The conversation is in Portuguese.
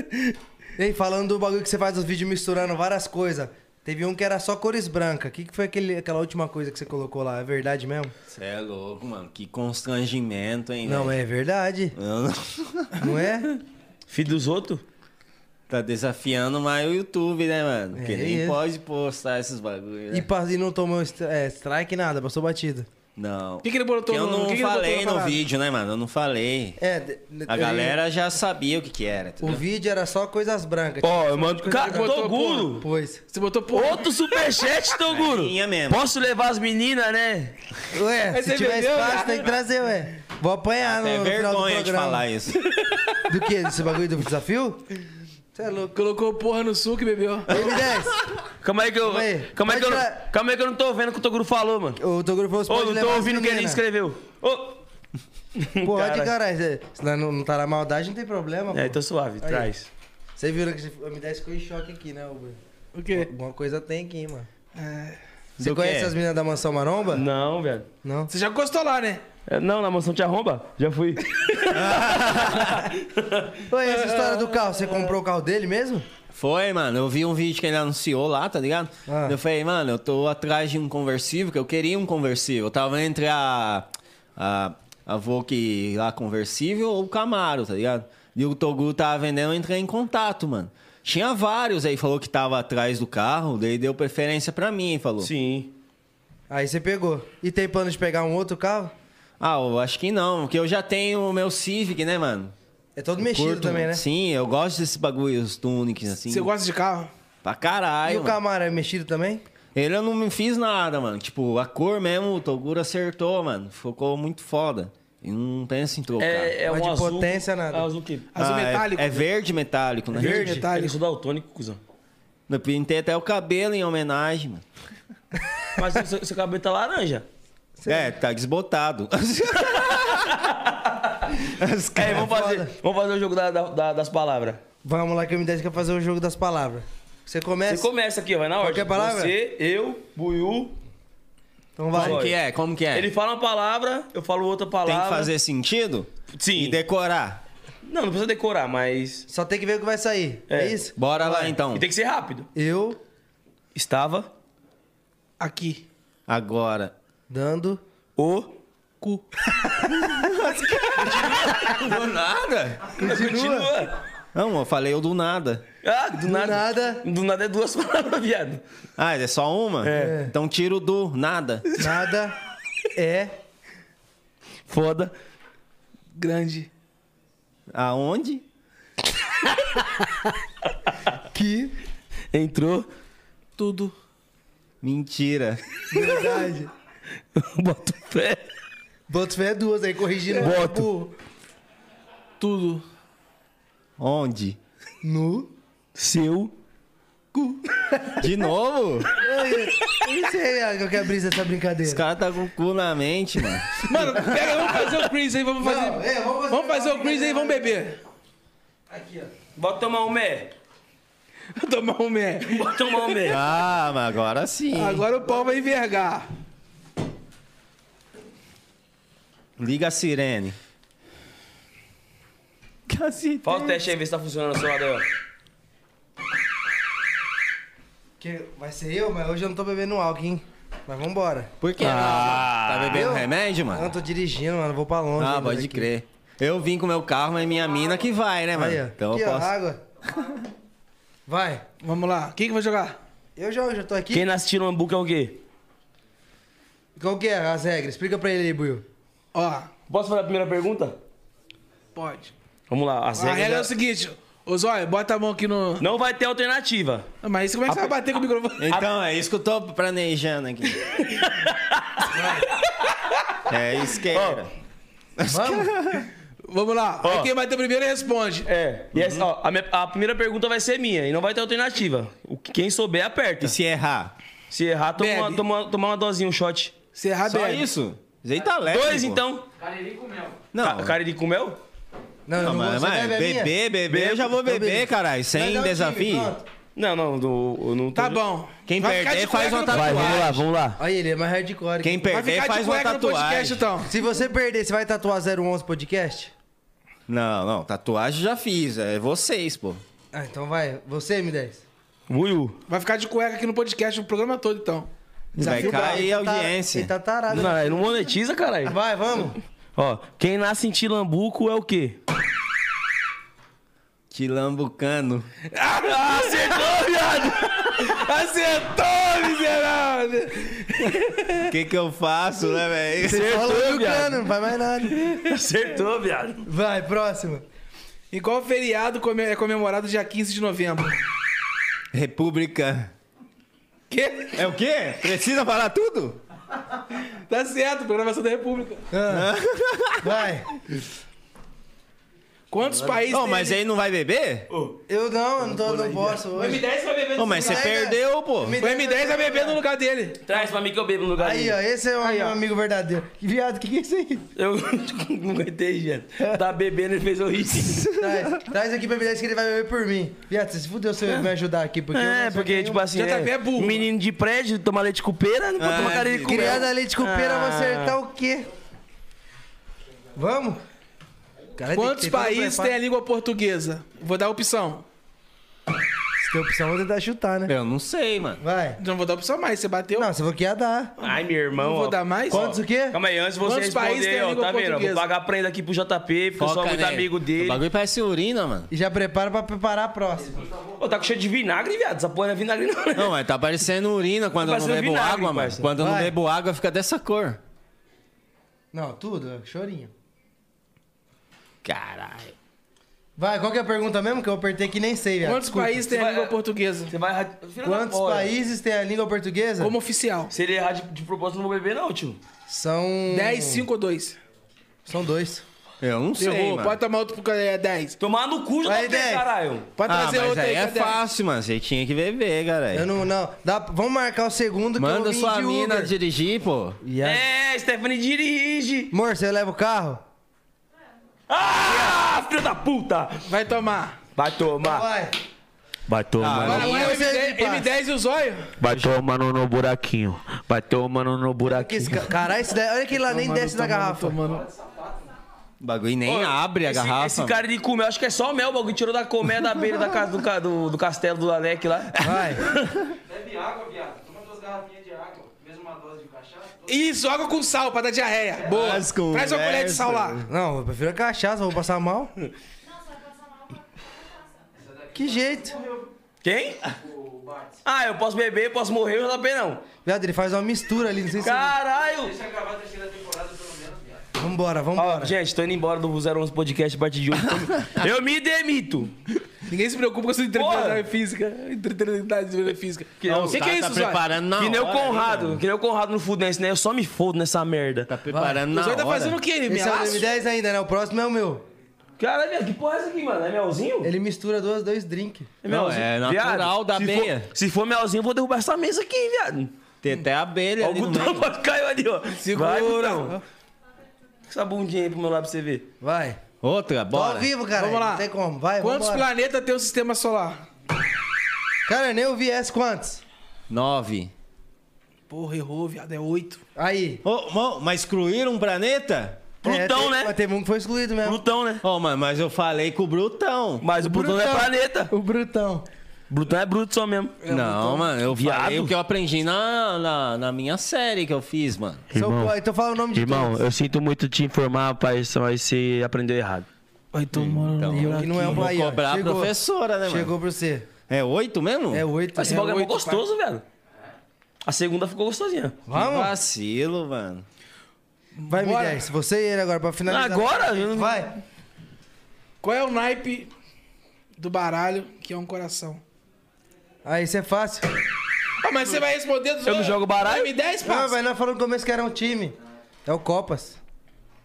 Ei, falando do bagulho que você faz os vídeos misturando várias coisas. Teve um que era só cores brancas. O que, que foi aquele, aquela última coisa que você colocou lá? É verdade mesmo? Você é louco, mano. Que constrangimento, hein? Não, velho. é verdade. Não, não. Não é? Filho dos outros. Tá desafiando mais o YouTube, né, mano? Porque É nem isso. pode postar esses né? bagulhos. E, pa- e não tomou est- é, strike nada, passou batido. Não. que que ele botou Eu no- não que que ele falei botou na no parada? vídeo, né, mano? Eu não falei. É, de- A ele- galera já sabia o que que era. O entendeu? vídeo era só coisas brancas. tipo, Ó, eu mando. Cara, botou, Toguro. Pois. Você botou porra. Outro superchat, Toguro. Minha mesmo. Posso levar as meninas, né? Ué, Mas se você tiver vendeu, espaço, né? tem que trazer, ué. Vou apanhar no, É no final do programa. vergonha de falar isso. Do que? Desse bagulho do desafio? Você é louco. Colocou porra no suco e bebeu. M10, Calma aí que eu. Calma aí. Calma aí que eu, Pode não- tirar- calma aí que eu não tô vendo o que o Toguro falou, mano. o Toguro falou, você Ô, pode não levar tô as ouvindo o que ele meninas. escreveu. Ô. Pode, Caralho. caralho. Se- Se nós não, não tá na maldade, não tem problema, É, pô. tô suave, Aí. traz. Você viu né, que o M10 ficou em choque aqui, né, Uber? O quê? Alguma coisa tem aqui, mano. Você Do conhece quê? as meninas da Mansão Maromba? Não, velho. Não. Você já gostou lá, né? É, Não, na mansão te arromba? Já fui. Oi, essa história do carro, você comprou o carro dele mesmo? Foi, mano. Eu vi um vídeo que ele anunciou lá, tá ligado? Ah. Eu falei, mano, eu tô atrás de um conversível, que eu queria um conversível. Eu tava entre a. a. a Vogue lá conversível ou o Camaro, tá ligado? E o Togu tava vendendo, eu entrei em contato, mano. Tinha vários aí, falou que tava atrás do carro, daí deu preferência pra mim, falou. Sim. Aí você pegou. E tem plano de pegar um outro carro? Ah, eu acho que não, porque eu já tenho o meu Civic, né, mano? É todo mexido Curto, também, né? Sim, eu gosto desse bagulho, os tunics, assim. Você gosta de carro? Pra E caralho. o mano. Camaro é mexido também? Ele eu não me fiz nada, mano. Tipo, a cor mesmo, o Toguro acertou, mano. Ficou muito foda. E não pensa em trocar. É, é Mas um de azul. potência, nada. É um azul que. Azul é- metálico? É, verde metálico, né? Ah, Verde. metálico. Eu sou daltônico, cuzão. Eu pintei até o cabelo em homenagem, mano. Mas o seu, seu cabelo tá laranja. É, tá desbotado. Os É, caras- vamos fazer, foda. vamos fazer o jogo da- da- da- das palavras. Vamos lá que o M10 quer fazer o jogo das palavras. Você começa? Você começa aqui, ó, vai na Qual ordem. que é a palavra? Você, eu, Buiu. Então vai. Como Vai. que é? Como que é? Ele fala uma palavra, eu falo outra Tem palavra. que fazer sentido? Sim. E decorar. Não, não precisa decorar, mas. Só tem que ver o que vai sair. É, É. isso? Bora lá, então. E tem que ser rápido. Eu Estava Aqui. Agora. dando. o. Cu. Do nada? Continua. Não, eu falei eu do nada. Ah, Do do, nada. nada. Do nada é duas palavras, viado. Ah, é só uma? É. Então tiro do nada. Nada. É. Foda. Grande. Aonde? Que. Entrou. Tudo. Mentira. Verdade. Bota o pé. Boto fé duas aí, corrigindo. Boto. Tipo, Tudo. Onde? Nu. Seu. De novo? Tipo, Eu, eu, eu não sei ah, que eu quero abrir essa Os brincadeira. caras tá com o cu na mente, mano. Mano, pega, vamos fazer o Chris aí, vamos fazer. Não, é, vamos, vamos fazer- fazer o Chris aí, vamos beber. Aqui, ó. Bota tomar um mé. Tomar um mé. Bota tomar um mé. Ah, mas agora sim. Agora o pau vai envergar. Liga a sirene. Cacete. Fala o teste aí, vê se tá funcionando o seu Adel. Que vai ser eu, mas hoje eu não tô bebendo álcool, hein? Mas vambora. Por que ah, Tá bebendo eu? remédio, mano? Não, tô dirigindo, mano. Vou pra longe. Ah, ainda pode daqui. crer. Eu vim com meu carro, mas minha mina que vai, né, mano? Aí, ó. Então aqui, eu ó, posso. água. Vai. Vamos lá. Quem que vai jogar? Eu já, eu já tô aqui. Quem nasce tirando hambúrguer é o quê? Qual que é as regras? Explica pra ele aí, Buiu. Ó, Posso fazer a primeira pergunta? pode. Vamos lá, as a regra é o regras... já- seguinte. Ô, Zóio, bota a mão aqui no... Não vai ter alternativa. Ah, Mas isso, como é que você vai bater com o microfone? Então, é isso que eu tô planejando aqui. é isso que era. Vamos? Vamos lá. Ó. Aí Quem bater primeiro responde. É. E essa, ó, a, minha- a primeira pergunta vai ser minha e não vai ter alternativa. O, que- quem souber, aperta. E se errar? Se errar, toma Bebe. uma, toma, toma uma dosinha, um shot. Se errar, Só bebe. isso? Isso aí tá leve. Dois, pô. então. Cariri com mel. Não, Ca- Cara de comel? Não, não, eu não mas, vou mas você bebe a minha? beber, beber, eu já vou Então, beber, beleza. Vai caralho. Sem dar um time, desafio. pronto. Não, não, do- eu não tô... Tá bom. Quem Vai ficar perder de faz cueca uma no- tatuagem. vamos lá. Aí, ele é mais hardcore. Quem Vai perder ficar faz de uma cueca no podcast, tatuagem. então. Se você perder, você vai tatuar 011 podcast? Não, não, tatuagem já fiz. É vocês, pô. Ah, então vai. Você, M10. Buiu. Vai ficar de cueca aqui no podcast o programa todo, então. Vai Desafio brabo. cair a Ele tá- Ele audiência. tá tarado. Não, não monetiza, caralho. Vai, vamos. Ó, quem nasce em Tilambuco é o quê? Tilambucano. Ah, acertou, viado! Acertou, miserável! O que que eu faço, né, velho? Você falou Acertou, do viado! cano, não faz mais nada. Acertou, viado! Vai, próximo. Em qual feriado come- é comemorado dia 15 de novembro? República. Quê? É o quê? Precisa falar tudo? Tá certo, programação da República. Vai. Quantos países Ô, mas aí não vai beber? Ô, Eu não, eu não, tô, não posso O hoje. M10 vai beber. mas você Vai, perdeu, pô. Me- O M10 vai beber no lugar dele. Traz pra mim que eu bebo no lugar Aí, dele. ó, esse é um Aí, ó. amigo verdadeiro. Que viado, que que é isso aí? Eu não aguentei, viado. Tá bebendo, ele fez eu rir. Traz, traz aqui pra M10 que ele vai beber por mim. Viado, você se fudeu se eu me ajudar aqui, porque eu É, não sou porque, nenhum. tipo assim, Já tá bem é burro. menino de prédio, tomar leite com pera, não pode Ah, tomar cara de filho. com Criada é? a leite com pera, Ah. vou acertar o quê? Vamos? Cara, tem Quantos que ter todo um países preparo. tem a língua portuguesa? Vou dar a opção. Se tem opção, eu vou tentar chutar, né? Eu não sei, mano. Vai. Não vou dar a opção mais, você bateu. Não, você falou que ia dar. Ai, meu irmão, Não vou ó. dar mais? né? Quantos o quê? Calma aí, antes de você Quantos países tem responder, a ó, língua tá vendo? ó, Vou portuguesa? pagar a prenda aqui pro JP, porque eu sou Foca, muito né? amigo O dele. bagulho parece urina, mano. E já prepara pra preparar a próxima. Ô, tá com cheio de vinagre, viado. Essa porra não é vinagre, não, né? Não, mas tá parecendo urina quando Tá eu não parecendo bebo vinagre, água, mano. parça. Quando eu não Vai. bebo água, fica dessa cor. Não, tudo, é chorinho. Caralho. Vai, qual que é a pergunta mesmo? Que eu apertei que nem sei, viado. Quantos Desculpa. países tem a Vai- língua portuguesa? Você vai errar. Filha da Quantos porra. países tem a língua portuguesa? Como oficial. Se ele errar de, de propósito, eu não vou beber, não, tio. São. 10, 5 ou 2? São dois. Eu não sei, Errou. mano. Pode tomar outro pro cara. É 10. Tomar no cu já Vai, tá bem, Dez. caralho. Pode Ah, trazer mas outro aí aí, é cadê? fácil, mano. Você tinha que beber, Eu galera. não, não. Dá- vamos marcar o segundo que eu Manda vim sua de mina Uber. dirigir, pô. E aí? É, Stephanie dirige. Amor, você leva o carro? Ah, filho da puta. Vai tomar. é Vai tomar. Vai. Vai Ah, tomar. Vai, e vai, você, M10, Zipa? M10 e o zóio? Vai tomando no buraquinho. Vai tomando no Que esse buraquinho. ca- Caralho, esse daí. Olha que lá nem desce da garrafa. O bagulho nem Ô, abre a esse, garrafa. Esse cara de comer, acho que é só o mel, o bagulho tirou da colmeia é da beira da casa, do, ca- do, do castelo do Alec lá. Vai. Bebe água, viado. Toma duas garrafinhas de água. Mesmo uma dose de cachaça. Isso, água com sal pra dar diarreia. Boa. As Traz uma colher de sal lá. conversas. Não, eu prefiro a cachaça, vou passar mal. Que jeito. Quem? Ah, eu posso beber, posso morrer, eu já bem não. Viado, ele faz uma mistura ali, não sei se. Caralho! Deixa gravar a terceira temporada pelo menos, viado. Vambora, Ó, vambora. gente, tô indo embora do 011 Podcast a partir de hoje. Eu me demito. Ninguém se preocupa com essa Porra. entretenimento física. Entretenimento física. Não, o que, que cara é tá isso, Zóio? preparando na que nem o hora, hein, Conrado, mano? que nem o Conrado no Fluminense, né? Eu só me fodo nessa merda. Tá preparando O na Zóio tá hora. fazendo o quê? Esse é o Melaço? M10 ainda, né? O próximo é o meu. Caralho, viado, que porra é essa aqui, mano? É melzinho? Ele mistura duas, dois drinks. É Não, é natural da se for- meia. se for melzinho, eu vou derrubar essa mesa aqui, viado. Tem até abelha Ó, o ali no Gutão meio. quase caiu ali, ó. Vai, Gutão. Essa bundinha aí pro meu lado pra você ver. Vai. Outra, Tô bora. ao vivo, cara. Vamos lá. Não tem como. é, Vai, Quantos vambora. planetas tem o sistema solar? Cara, nem ouvi essa. Quantos? Nove. Porra, errou, viado. É oito. Aí. Ô, mo- mas excluíram um planeta? Plutão, tem- né? Mas teve um que foi excluído mesmo. Plutão, né? Ô, mano, mas eu falei com o Brutão. Mas o Plutão, não é planeta. O Brutão. Brutão é bruto só mesmo. não, mano, eu Viado. falei o que eu aprendi na, na, na minha série que eu fiz, mano. Seu pai, então fala o nome de Irmão, todos. eu sinto muito te informar, rapaz, mas você aprendeu errado. Vai tomar Então, no eu que não é buraquinho. um Vou Aí, ó, cobrar a chegou. professora, né, mano? Chegou pra você. É oito mesmo? É oito. Esse É bagulho é mó oito, gostoso, velho. A segunda ficou gostosinha. Vamos. Vamos? Vacilo, mano. Vai, Bora. Miguel. Se você e ele agora pra finalizar. Agora? eu não- Vai. Qual é o naipe do baralho que é um coração? Aí, isso é fácil. Ah, mas você vai responder dos Eu não jogo baralho? M10, Ah, parça. mas nós falamos no começo que era um time. É o Copas.